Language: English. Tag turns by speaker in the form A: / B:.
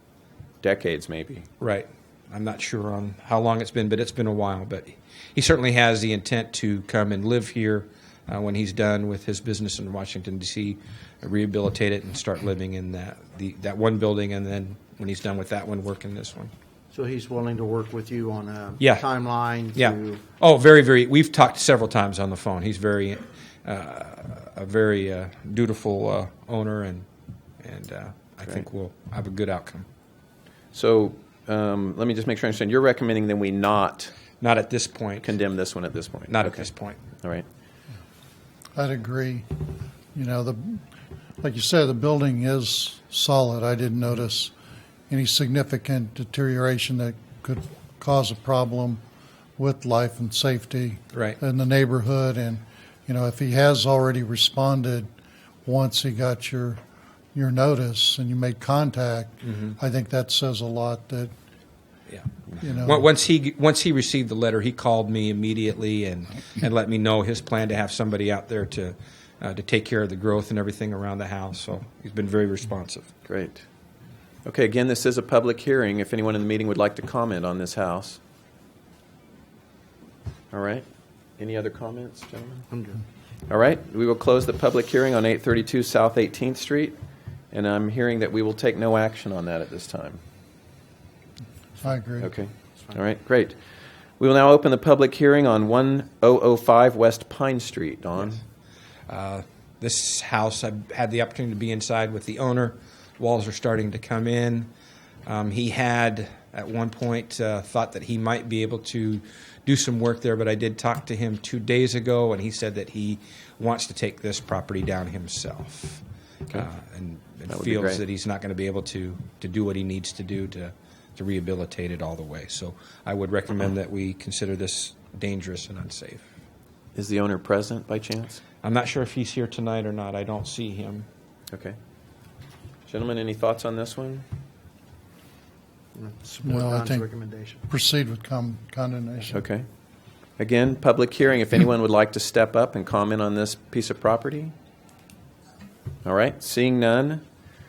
A: decades, maybe.
B: right. I'm not sure on how long it's been, but it's been a while. But he certainly has the intent to come and live here uh, when he's done with his business in Washington D.C., rehabilitate it and start living in that the, that one building, and then when he's done with that one, work in this one.
C: So he's willing to work with you on a
B: Yeah.
C: timeline?
B: Yeah.
C: to-
B: Oh, very, very. We've talked several times on the phone. He's very, uh, a very uh, dutiful uh, owner, and and uh, I think we'll have a good outcome.
A: So um, let me just make sure I understand. You're recommending that we not
B: Not at this point.
A: condemn this one at this point?
B: Not at
A: Okay.
B: this point.
A: All right.
D: I'd agree. You know, the like you said, the building is solid. I didn't notice any significant deterioration that could cause a problem with life and safety
B: Right.
D: in the neighborhood. And you know, if he has already responded once he got your your notice and you made contact,
A: Mm-hmm.
D: I think that says a lot. That
B: Yeah.
D: you know,
B: Once- Once he once he received the letter, he called me immediately and, and let me know his plan to have somebody out there to uh, to take care of the growth and everything around the house. So he's been very responsive.
A: Great. Okay, again, this is a public hearing. If anyone in the meeting would like to comment on this house. All right. Any other comments, gentlemen?
C: I'm good.
A: All right, we will close the public hearing on 832 South 18th Street, and I'm hearing that we will take no action on that at this time.
D: I agree.
A: Okay, all right, great. We will now open the public hearing on 1005 West Pine Street. Don?
B: this house. I've had the opportunity to be inside with the owner. Walls are starting to come in. Um, he had at one point uh, thought that he might be able to do some work there, but I did talk to him two days ago, and he said that he wants to take this property down himself, uh, and, and
A: That would be
B: feels
A: great.
B: that he's not going to be able to to do what he needs to do to to rehabilitate it all the way. So I would recommend
A: Uh-huh.
B: that we consider this dangerous and unsafe.
A: Is the owner present by chance?
B: I'm not sure if he's here tonight or not. I don't see him.
A: Okay. Gentlemen, any thoughts on this one?
C: Support
D: Mm, Well, I
C: Don's
D: think-
C: recommendation.
D: Proceed with con- condemnation.
A: Okay. Again, public hearing, if anyone would like to step up and comment on this piece of property? All right, seeing none,